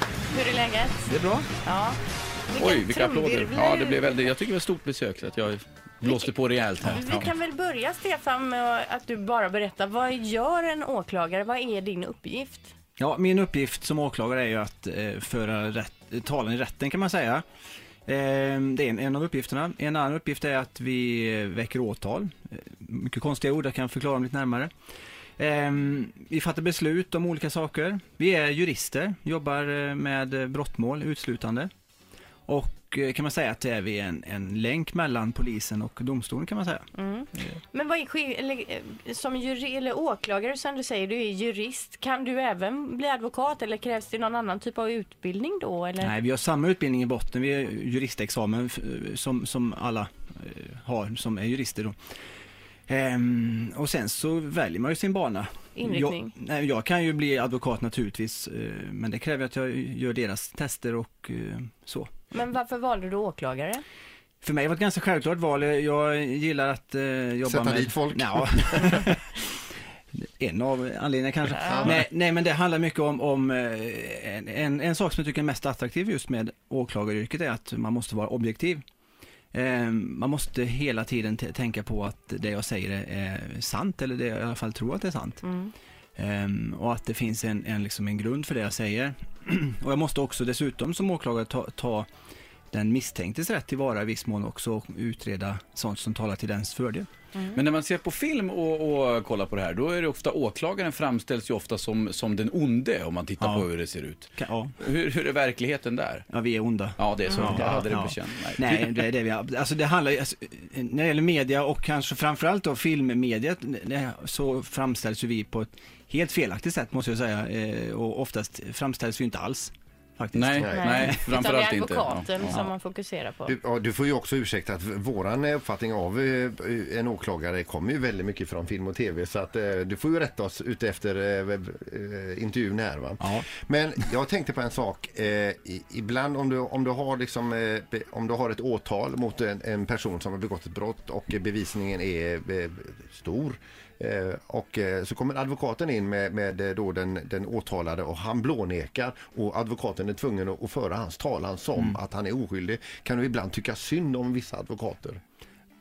Hur är läget? Det är bra. Ja. Oj, vilka applåder. Ja, det blev väldigt, jag tycker det var ett stort besök så att jag blåste på rejält här. Vi kan väl börja Stefan med att du bara berättar. Vad gör en åklagare? Vad är din uppgift? Ja, min uppgift som åklagare är ju att eh, föra rätt, talan i rätten kan man säga. Eh, det är en, en av uppgifterna. En annan uppgift är att vi eh, väcker åtal. Eh, mycket konstiga ord, jag kan förklara dem lite närmare. Eh, vi fattar beslut om olika saker. Vi är jurister, jobbar eh, med brottmål uteslutande. Och eh, kan man säga att det är vi en, en länk mellan polisen och domstolen kan man säga. Mm. Men vad är eller, eh, som juri, eller åklagare som du säger, du är jurist. Kan du även bli advokat eller krävs det någon annan typ av utbildning då? Eller? Nej, vi har samma utbildning i botten. Vi är juristexamen som, som alla har som är jurister. Då. Ehm, och sen så väljer man ju sin bana. Inriktning. Jag, nej, jag kan ju bli advokat naturligtvis, eh, men det kräver att jag gör deras tester och eh, så. Men varför valde du åklagare? För mig var det ett ganska självklart val. Jag gillar att eh, jobba Sätta med... dit folk. Ja. en av anledningarna kanske. Nej, nej, men det handlar mycket om, om eh, en, en, en sak som jag tycker är mest attraktiv just med åklagaryrket är att man måste vara objektiv. Eh, man måste hela tiden tänka på att det jag säger är, sant, eller det jag i alla fall tror att det är sant. Mm. Ehm, och att det finns en, en, liksom en grund för det jag säger. och jag måste också dessutom som åklagare ta, ta den misstänktes rätt tillvara i viss mån också och utreda sånt som talar till dens fördel. Men när man ser på film och, och kollar på det här, då är det ofta åklagaren framställs ju ofta som, som den onde om man tittar Ja. på hur det ser ut. Ja, Hur, hur är verkligheten där? ja vi är onda. Ja, det är så. Ja, jag hade det ja. på känn. Nej. Nej, det är det vi har. Alltså det handlar ju, alltså, när det gäller media och kanske framförallt då filmmediet, så framställs ju vi på ett helt felaktigt sätt måste jag säga. Eh, och oftast framställs vi inte alls. Faktiskt. Nej, Nej. nej, Utan det framförallt är inte. advokaten Ja. som man fokuserar på. Du, ja, du får ju också ursäkta att våran uppfattning av eh, en åklagare kommer ju väldigt mycket från film och tv så att eh, du får ju rätta oss ute efter eh, eh, intervjun här va. Ja. Men jag tänkte på en sak. Eh, i, ibland om du, om, du har liksom, eh, be, om du har ett åtal mot en, en person som har begått ett brott och bevisningen är eh, stor eh, och eh, så kommer advokaten in med, med eh, då den, den åtalade och han blånekar och advokaten är tvungen att, att föra hans talan som att han är oskyldig. Kan du ibland tycka synd om vissa advokater?